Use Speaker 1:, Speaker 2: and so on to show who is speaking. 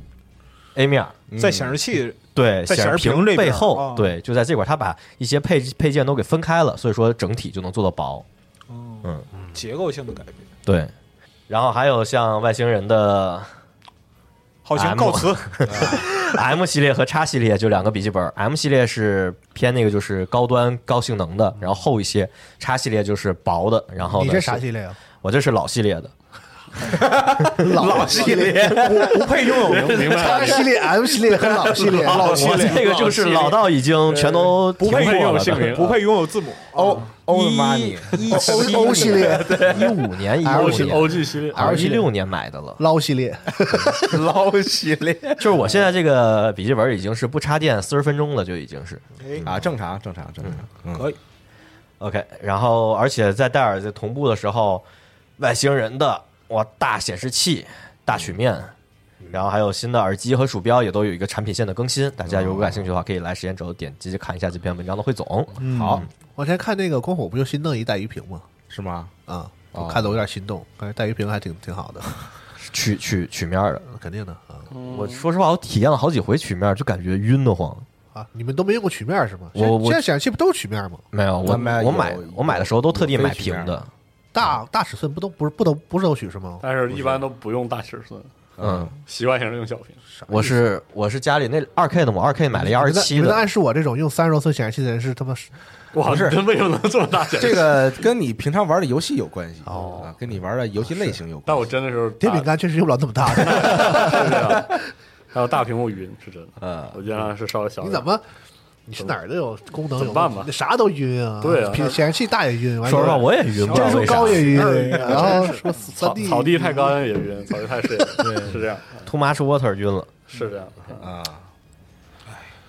Speaker 1: A 面，嗯
Speaker 2: 在显示器
Speaker 1: 对，
Speaker 2: 在显示屏
Speaker 1: 屏
Speaker 2: 这边
Speaker 1: 背后，
Speaker 2: 哦
Speaker 1: 对，就在这块儿，它把一些配配件都给分开了，所以说整体就能做到薄，
Speaker 2: 嗯结构性的改变。
Speaker 1: 对。然后还有像外星人的
Speaker 2: 好，行，
Speaker 1: M
Speaker 2: 告辞。
Speaker 1: M 系列和 X 系列就两个笔记本儿，M 系列是偏那个就是高端高性能的，然后厚一些；X 系列就是薄的，然后
Speaker 3: 你
Speaker 1: 呢
Speaker 3: 这啥
Speaker 1: 是
Speaker 3: 系列啊？
Speaker 1: 我这是老系列的，
Speaker 3: 老系列、
Speaker 2: 不配拥有名，
Speaker 4: 明白了
Speaker 3: X 系列、M 系列和老系列，
Speaker 1: 我这个就是老到已经全都
Speaker 2: 不配
Speaker 1: 停
Speaker 2: 拥
Speaker 1: 过
Speaker 2: 有
Speaker 1: 了
Speaker 4: 姓
Speaker 1: 的。
Speaker 4: 名，
Speaker 2: 不配拥有字母。
Speaker 5: O
Speaker 4: 哦
Speaker 5: O
Speaker 1: 一
Speaker 5: money
Speaker 1: 一七
Speaker 3: O O 系列
Speaker 1: 一五年一
Speaker 3: L
Speaker 1: 六
Speaker 3: 系
Speaker 1: 年
Speaker 4: O G 系列，
Speaker 1: 一六年买的了，
Speaker 3: 捞系列，
Speaker 5: 捞系列
Speaker 1: 就是我现在这个笔记本已经是不插电四十分钟了，就已经是。
Speaker 2: 哎，
Speaker 5: 啊，正常正常正常，嗯，
Speaker 2: 可以，
Speaker 1: OK，然后而且在戴尔在同步的时候，外星人的哇大显示器、大曲面，然后还有新的耳机和鼠标也都有一个产品线的更新，大家如果感兴趣的话，可以来时间轴点击看一下这篇文章的汇总。
Speaker 5: 好
Speaker 3: 我前看那个光火不就新弄一带鱼屏吗？
Speaker 5: 是吗？
Speaker 3: 啊，
Speaker 5: 哦
Speaker 3: 我看的我有点心动，感觉带鱼屏还挺挺好的，
Speaker 1: 曲曲曲面的，
Speaker 3: 肯定的啊
Speaker 1: 我说实话，我体验了好几回曲面，就感觉晕得慌。
Speaker 3: 啊！你们都没用过曲面是吗？
Speaker 1: 我
Speaker 3: 现在
Speaker 1: 我
Speaker 3: 现在显示器不都是曲面吗？
Speaker 1: 没有，我
Speaker 5: 那买
Speaker 1: 我买
Speaker 5: 有
Speaker 1: 我买的时候都特地
Speaker 5: 有非
Speaker 1: 买
Speaker 5: 曲
Speaker 1: 平
Speaker 5: 面
Speaker 1: 的，
Speaker 3: 大大尺寸不都不是不都不是都曲是吗？
Speaker 4: 但是一般都不用大尺寸，
Speaker 1: 嗯，
Speaker 4: 习惯性的用小屏，
Speaker 1: 我是我是家里那二 K 的嘛，二 K 买了
Speaker 5: 嗯
Speaker 1: 一
Speaker 3: 你
Speaker 1: 二十
Speaker 3: 们在
Speaker 1: 七
Speaker 3: 你们在
Speaker 1: 的，
Speaker 3: 暗示我这种用三十多寸显示器的人是他妈是
Speaker 4: 哇，
Speaker 5: 是
Speaker 4: 真为什么能这么大显示
Speaker 5: 这？个跟你平常玩的游戏有关系
Speaker 3: 哦
Speaker 5: 啊，跟你玩的游戏类型有关
Speaker 4: 但
Speaker 5: 系。
Speaker 4: 我真的哦是
Speaker 3: 电饼干，确实用不了那么大的。
Speaker 4: 啊还有大屏幕晕是真的，
Speaker 5: 呃，
Speaker 4: 我经常是稍微小。
Speaker 3: 你怎？么？你是哪儿都有功能
Speaker 4: 怎么
Speaker 3: 有
Speaker 4: 办吧
Speaker 3: 你啥都晕啊！
Speaker 4: 对啊
Speaker 3: 屏显示器大也晕，完
Speaker 1: 说实
Speaker 3: 了
Speaker 1: 话我也晕不知道
Speaker 3: 帧数
Speaker 1: 为啥
Speaker 3: 高也晕，然后说三
Speaker 4: 草
Speaker 3: D
Speaker 4: 草地嗯太干也晕，草地太 湿也晕，是这样，
Speaker 1: ，too much water 晕了。
Speaker 4: 是这样。
Speaker 5: 啊，
Speaker 4: 行